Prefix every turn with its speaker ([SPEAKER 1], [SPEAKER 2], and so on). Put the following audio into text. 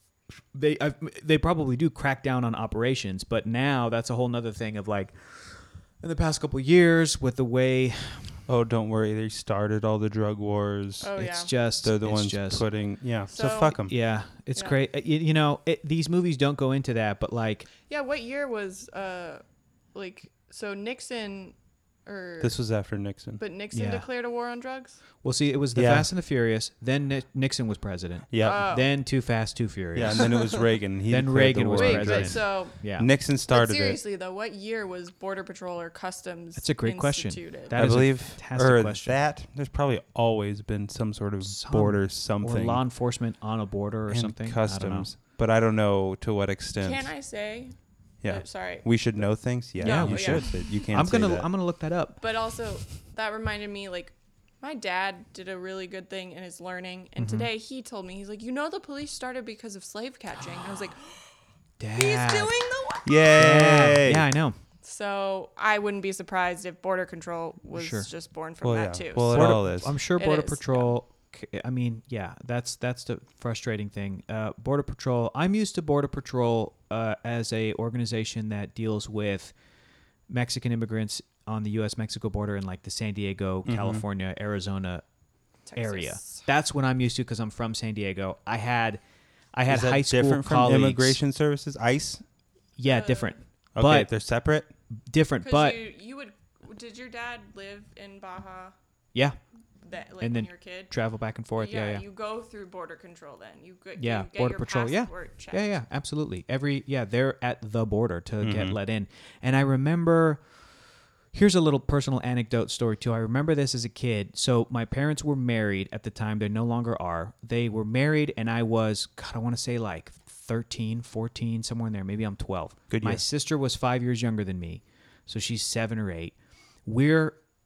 [SPEAKER 1] they i they probably do crack down on operations, but now that's a whole nother thing of like in the past couple years with the way
[SPEAKER 2] oh, don't worry. They started all the drug wars.
[SPEAKER 3] Oh
[SPEAKER 1] it's
[SPEAKER 3] yeah.
[SPEAKER 1] just
[SPEAKER 2] They're the
[SPEAKER 1] it's
[SPEAKER 2] ones
[SPEAKER 1] just
[SPEAKER 2] putting. Yeah. So,
[SPEAKER 3] So-
[SPEAKER 2] fuck them.
[SPEAKER 1] yeah, it's
[SPEAKER 3] Yeah.
[SPEAKER 1] great. Uh, You, you know, it, these movies don't go into that, but like
[SPEAKER 3] Yeah, what year was uh like so Nixon or
[SPEAKER 2] This was after Nixon.
[SPEAKER 3] but Nixon
[SPEAKER 1] Yeah.
[SPEAKER 3] declared a war on drugs?
[SPEAKER 1] we'll see. It was the
[SPEAKER 2] Yeah.
[SPEAKER 1] Fast and the Furious, then Ni- Nixon was president,
[SPEAKER 2] Yeah.
[SPEAKER 3] Oh.
[SPEAKER 1] then Too Fast, Too
[SPEAKER 2] yeah.
[SPEAKER 1] Furious.
[SPEAKER 2] And then it was Reagan. He
[SPEAKER 1] Then
[SPEAKER 2] declared the
[SPEAKER 1] Reagan was
[SPEAKER 2] war on
[SPEAKER 3] Wait, but
[SPEAKER 2] drugs.
[SPEAKER 1] president.
[SPEAKER 3] so
[SPEAKER 1] Yeah,
[SPEAKER 2] Nixon
[SPEAKER 3] but
[SPEAKER 2] started it.
[SPEAKER 3] seriously though, what year was Border Patrol or Customs
[SPEAKER 1] That's a great question.
[SPEAKER 3] instituted?
[SPEAKER 1] That
[SPEAKER 2] I
[SPEAKER 1] is a
[SPEAKER 2] believe,
[SPEAKER 1] fantastic
[SPEAKER 2] or
[SPEAKER 1] question.
[SPEAKER 2] that there's probably always been some sort of
[SPEAKER 1] Some-
[SPEAKER 2] border
[SPEAKER 1] or
[SPEAKER 2] something
[SPEAKER 1] law enforcement on a border or
[SPEAKER 2] and
[SPEAKER 1] something. I don't know.
[SPEAKER 2] customs, but I don't know to what extent.
[SPEAKER 3] Can I say?
[SPEAKER 2] Yeah,
[SPEAKER 3] Oh, sorry.
[SPEAKER 2] we should know things. Yeah,
[SPEAKER 3] Yeah,
[SPEAKER 2] you
[SPEAKER 3] yeah.
[SPEAKER 2] should. but You can't.
[SPEAKER 1] I'm
[SPEAKER 2] say
[SPEAKER 1] gonna
[SPEAKER 2] that.
[SPEAKER 1] I'm gonna look that up.
[SPEAKER 3] But also, that reminded me like my dad did a really good thing in his learning, and
[SPEAKER 1] Mm-hmm.
[SPEAKER 3] today he told me he's like, you know, the police started because of slave catching. And I was like,
[SPEAKER 1] Dad.
[SPEAKER 3] he's doing the work.
[SPEAKER 2] Yay!
[SPEAKER 1] Yeah, I know.
[SPEAKER 3] So I wouldn't be surprised if border control was
[SPEAKER 1] Sure.
[SPEAKER 3] just born from
[SPEAKER 2] Well, yeah.
[SPEAKER 3] that too.
[SPEAKER 2] Well, it
[SPEAKER 3] So-
[SPEAKER 2] all is.
[SPEAKER 1] I'm sure
[SPEAKER 3] It
[SPEAKER 1] Border
[SPEAKER 3] is, yeah.
[SPEAKER 1] Patrol. c- I mean, yeah, that's that's the frustrating thing. Uh, Border Patrol. I'm used to Border Patrol uh, as a organization that deals with Mexican immigrants on the U.S. Mexico border in like the San Diego,
[SPEAKER 2] Mm-hmm.
[SPEAKER 1] California, Arizona area.
[SPEAKER 3] Texas.
[SPEAKER 1] That's what I'm used to because I'm from San Diego. I had, I had
[SPEAKER 2] Is that
[SPEAKER 1] high school
[SPEAKER 2] different from
[SPEAKER 1] colleagues.
[SPEAKER 2] immigration services? ICE.
[SPEAKER 1] Yeah, different,
[SPEAKER 2] Okay,
[SPEAKER 1] but
[SPEAKER 2] they're separate.
[SPEAKER 1] different,
[SPEAKER 3] 'Cause
[SPEAKER 1] but
[SPEAKER 3] you, you would. Did your dad live in Baja?
[SPEAKER 1] yeah,
[SPEAKER 3] That like
[SPEAKER 1] And
[SPEAKER 3] when
[SPEAKER 1] then
[SPEAKER 3] you were a kid.
[SPEAKER 1] travel back and forth. Yeah, yeah,
[SPEAKER 3] You go through border control then. You get,
[SPEAKER 1] Yeah,
[SPEAKER 3] you get
[SPEAKER 1] border
[SPEAKER 3] your
[SPEAKER 1] patrol, yeah.
[SPEAKER 3] passport checked.
[SPEAKER 1] Yeah, yeah, absolutely. Every yeah, they're at the border to
[SPEAKER 2] Mm-hmm.
[SPEAKER 1] get let in. And I remember here's a little personal anecdote story too. I remember this as a kid. So my parents were married at the time. They no longer are. They were married and I was god, I want to say like 13, 14, somewhere in there. Maybe I'm 12.
[SPEAKER 2] Good
[SPEAKER 1] my
[SPEAKER 2] year.
[SPEAKER 1] sister was 5 years younger than me. So she's 7 or 8. We're